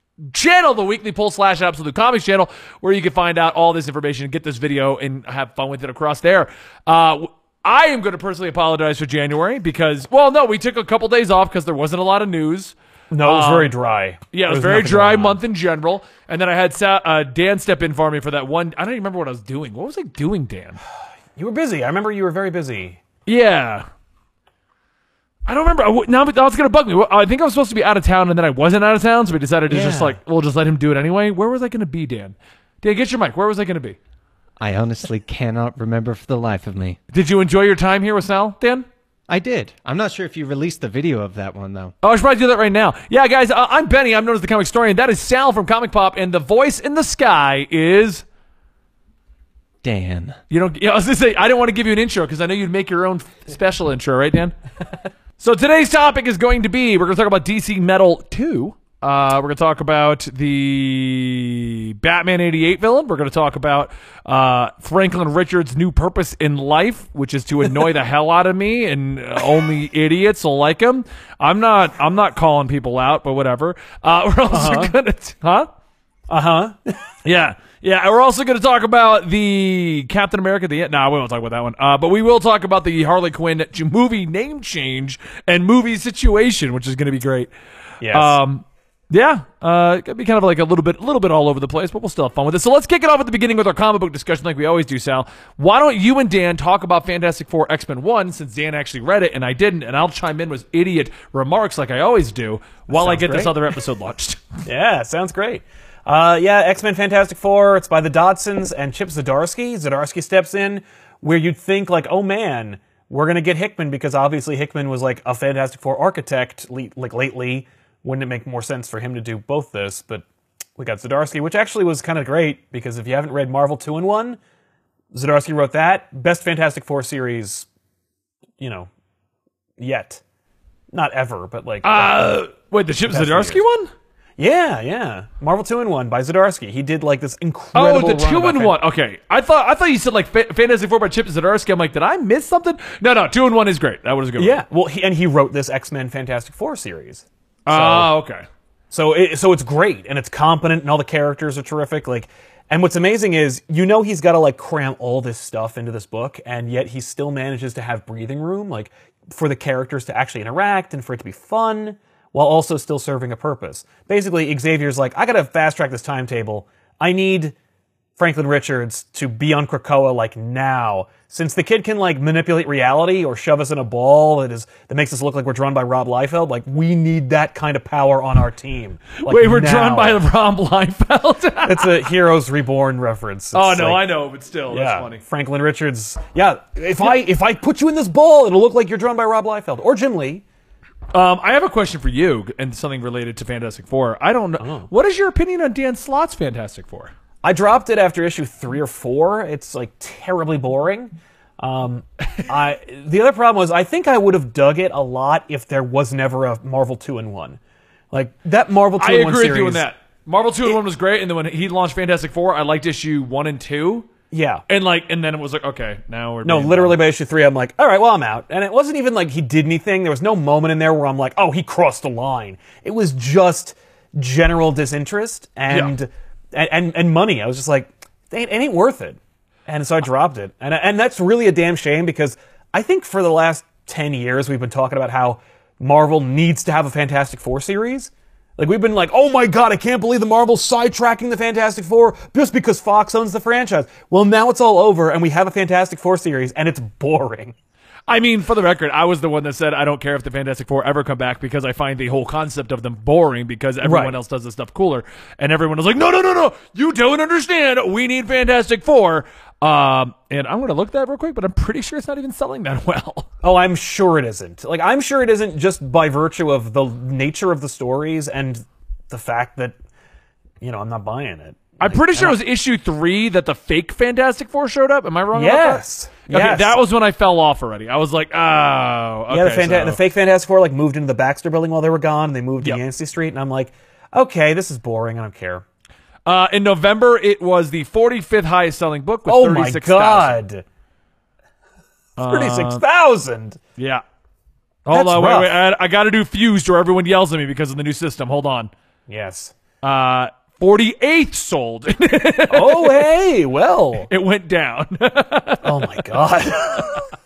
channel, the Weekly Pulse slash Absolute Comics channel, where you can find out all this information and get this video and have fun with it across there. Uh, I am going to personally apologize for January because, well, no, we took a couple days off because there wasn't a lot of news. No, it was Um, very dry. Yeah, it There was very dry month in general. And then I had Sa- uh, Dan step in for me for that one. I don't even remember what I was doing. What was I doing, Dan? You were busy. I remember you were very busy. Yeah. I don't remember. I w- Now now it's going to bug me. I think I was supposed to be out of town, and then I wasn't out of town, so we decided to just like, we'll just let him do it anyway. Where was I going to be, Dan? Dan, get your mic. Where was I going to be? I honestly cannot remember for the life of me. Did you enjoy your time here with Sal, Dan? I did. I'm not sure if you released the video of that one though. Oh, I should probably do that right now. Yeah, guys, uh, I'm Benny. I'm known as the Comicstorian. That is Sal from Comic Pop, and the voice in the sky is. Dan. You don't. Yeah, I was gonna say I didn't want to give you an intro because I know you'd make your own special intro, right, Dan? so today's topic is going to be we're going to talk about DC Metal Two. Uh, we're going to talk about the Batman '88 villain. We're going to talk about uh, Franklin Richards' new purpose in life, which is to annoy the hell out of me, and only idiots will like him. I'm not. I'm not calling people out, but whatever. Uh, we're also going to, huh? Uh huh. Yeah, yeah. We're also going to talk about the Captain America. The no, we won't talk about that one. Uh, but we will talk about the Harley Quinn movie name change and movie situation, which is going to be great. Yes. Um, yeah, uh, it's gonna be kind of like a little bit, a little bit all over the place, but we'll still have fun with it. So let's kick it off at the beginning with our comic book discussion, like we always do. Sal, why don't you and Dan talk about Fantastic Four X Men One, since Dan actually read it and I didn't, and I'll chime in with idiot remarks like I always do while I Sounds get this other episode launched. yeah, sounds great. Uh, yeah, X Men Fantastic Four. It's by the Dodsons and Chip Zdarsky. Zdarsky steps in where you'd think like, oh man, we're gonna get Hickman because obviously Hickman was like a Fantastic Four architect le- like lately. Wouldn't it make more sense for him to do both this? But we got Zdarsky, which actually was kind of great because if you haven't read Marvel two in one, Zdarsky wrote that best Fantastic Four series, you know, yet. Not ever, but like Uh, wait, the Chip Zdarsky years. one? Yeah, yeah. Marvel two in one by Zdarsky. He did like this incredible. Oh, the two Fan- one. Okay, I thought I thought you said like Fa- Fantasy Four by Chip Zdarsky. I'm like, did I miss something? No, no, two in one is great. That was a good. Yeah, well, he, and he wrote this X Men Fantastic Four series. Oh, okay. So it, so it's great and it's competent and all the characters are terrific. Like, and what's amazing is you know he's got to like cram all this stuff into this book, and yet he still manages to have breathing room, like for the characters to actually interact and for it to be fun while also still serving a purpose. Basically, Xavier's like, I gotta fast track this timetable. I need Franklin Richards to be on Krakoa like now. Since the kid can like manipulate reality or shove us in a ball that is that makes us look like we're drawn by Rob Liefeld, like we need that kind of power on our team. Like, Wait, we're now. drawn by the Rob Liefeld. It's a Heroes Reborn reference. oh no, like- I know, but still, Yeah, that's funny. Franklin Richards. Yeah, if I if I put you in this ball, it'll look like you're drawn by Rob Liefeld or Jim Lee. Um, I have a question for you and something related to Fantastic Four. I don't know. Oh. What is your opinion on Dan Slott's Fantastic Four? I dropped it after issue three or four. It's like terribly boring. Um, I the other problem was I think I would have dug it a lot if there was never a Marvel two in one. Like that Marvel two I in one series. I agree with you on that. Marvel two and one was great, and then when he launched Fantastic Four, I liked issue one and two, Yeah. and like, and then it was like, okay, now we're No, literally by issue three, I'm like, all right, well, I'm out. And it wasn't even like he did anything. There was no moment in there where I'm like, oh, he crossed the line. It was just general disinterest and and, and and money. I was just like, it ain't, it ain't worth it. And so I dropped it. And and that's really a damn shame because I think for the last ten years we've been talking about how Marvel needs to have a Fantastic Four series. Like we've been like, oh my god, I can't believe the Marvel's sidetracking the Fantastic Four just because Fox owns the franchise. Well, now it's all over, and we have a Fantastic Four series, and it's boring. I mean, for the record, I was the one that said I don't care if the Fantastic Four ever come back because I find the whole concept of them boring because everyone Right. else does the stuff cooler, and everyone was like, "No, no, no, no, you don't understand. We need Fantastic Four. Um, and I'm gonna look that real quick, but I'm pretty sure it's not even selling that well. Oh, I'm sure it isn't. Like, I'm sure it isn't just by virtue of the nature of the stories and the fact that, you know, I'm not buying it. I'm pretty sure it was issue three that the fake Fantastic Four showed up. Am I wrong? about that? Yes. Okay, yes. that was when I fell off already. I was like, oh, okay, yeah, the, fanta- so- the fake Fantastic Four like moved into the Baxter building while they were gone. And they moved Yep. to Yancey Street, and I'm like, okay, this is boring. I don't care. Uh, in November, it was the 45th highest selling book with Oh my 36,000. god, Uh, thirty-six thousand. Yeah. Hold That's on, wait, rough. wait. I, I got to do fused or everyone yells at me because of the new system. Hold on. yes. Uh, 48th sold. Oh hey, well. it went down. Oh my god.